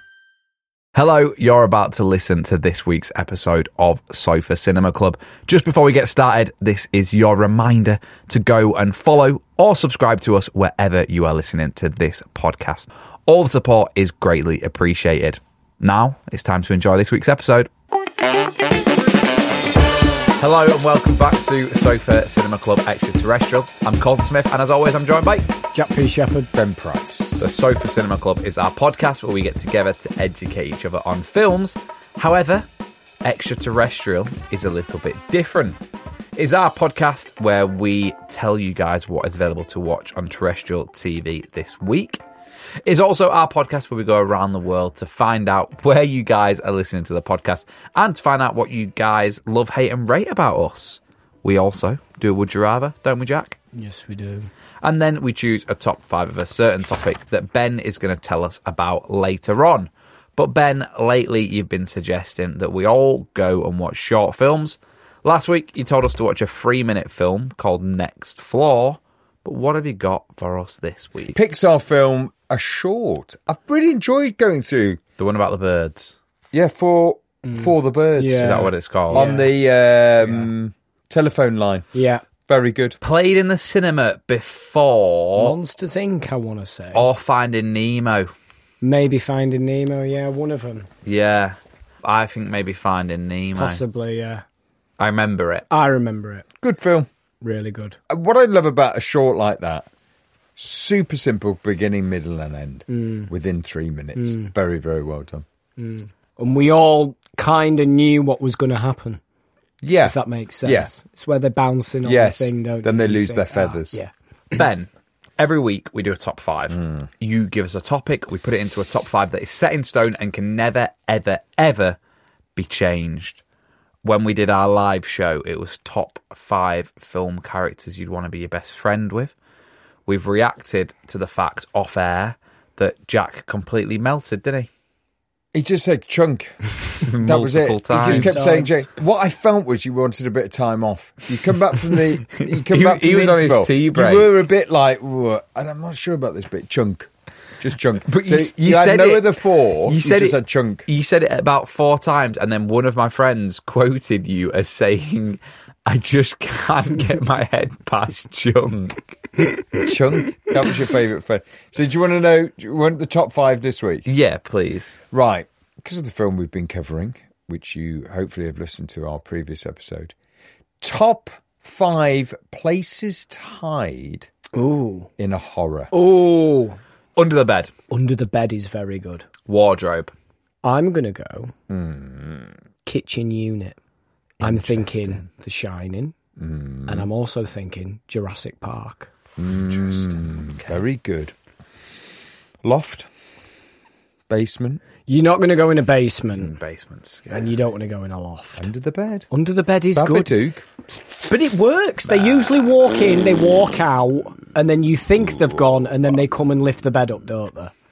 Hello, you're about to listen to this week's episode of Sofa Cinema Club. Just before we get started, this is your reminder to go and follow or subscribe to us wherever you are listening to this podcast. All the support is greatly appreciated. Now it's time to enjoy this week's episode. Hello and welcome back to Sofa Cinema Club Extraterrestrial. I'm Colton Smith, and as always, I'm joined by Jack P. Shepherd. Ben Price. the Sofa Cinema Club is our podcast where we get together to educate each other on films. However, Extraterrestrial is a little bit different. It's our podcast where we tell you guys what is available to watch on terrestrial TV this week. It's also our podcast where we go around the world to find out where you guys are listening to the podcast and to find out what you guys love, hate, and rate about us. We also do a Would You Rather, don't we, Jack? Yes, we do. and then we choose a top five of a certain topic that Ben is going to tell us about later on. But Ben, lately you've been suggesting that we all go and watch short films. Last week you told us to watch a three minute film called Next Floor, but what have you got for us this week? Pixar film, A Short. I've really enjoyed going through. The one about the birds. Yeah, for for the birds. Is Mm. Yeah. that what it's called? On the um, telephone line. Yeah. Very good. Played in the cinema before Monsters Inc., I want to say. or Finding Nemo. Oh. Maybe Finding Nemo, yeah, one of them. Yeah. I think maybe Finding Nemo. Possibly, yeah. I remember it. I remember it. Good film. Really good. Uh, What I love about a short like that, super simple beginning, middle, and end Mm. within three minutes. Very, very well done. And we all kind of knew what was going to happen, Yeah. if that makes sense. Yes. It's where they're bouncing on Yes. the thing, don't Then you? they You lose their ah, feathers. yeah. Ben, every week we do a top five. You give us a topic, we put it into a top five that is set in stone and can never, ever, ever be changed. When we did our live show, it was top five film characters you'd want to be your best friend with. We've reacted to the fact off air that Jack completely melted, didn't he? He just said chunk. That was Multiple it. times. He just kept Times. saying, Jake, what I felt was you wanted a bit of time off. You come back from the. You come He- back from he the was on his interval. tea break. You were a bit like, "Whoa," and I'm not sure about this bit. Chunk, just chunk. But So you, you, had said no it, other four. You said just it. had chunk. You said it about four times, and then one of my friends quoted you as saying, "I just can't get my head past junk." chunk. That was your favourite friend. So do you want to know? Do you want the top five this week? Yeah, please. Right, because of the film we've been covering, which you hopefully have listened to our previous episode. Top five places to hide Ooh. in a horror. Ooh. Under the bed, Under the bed is very good. wardrobe. I'm going to go Hmm. kitchen unit. I'm thinking The Shining. Hmm. And I'm also thinking Jurassic Park. Very good. Loft, basement, You're not going to go in a Hmm. basement, Basements. and you don't want to go in a loft. under the bed. Under the bed is good, Babadook. but it works. They usually walk in, they walk out, and then you think they've gone, and then they come and lift the bed up, don't they?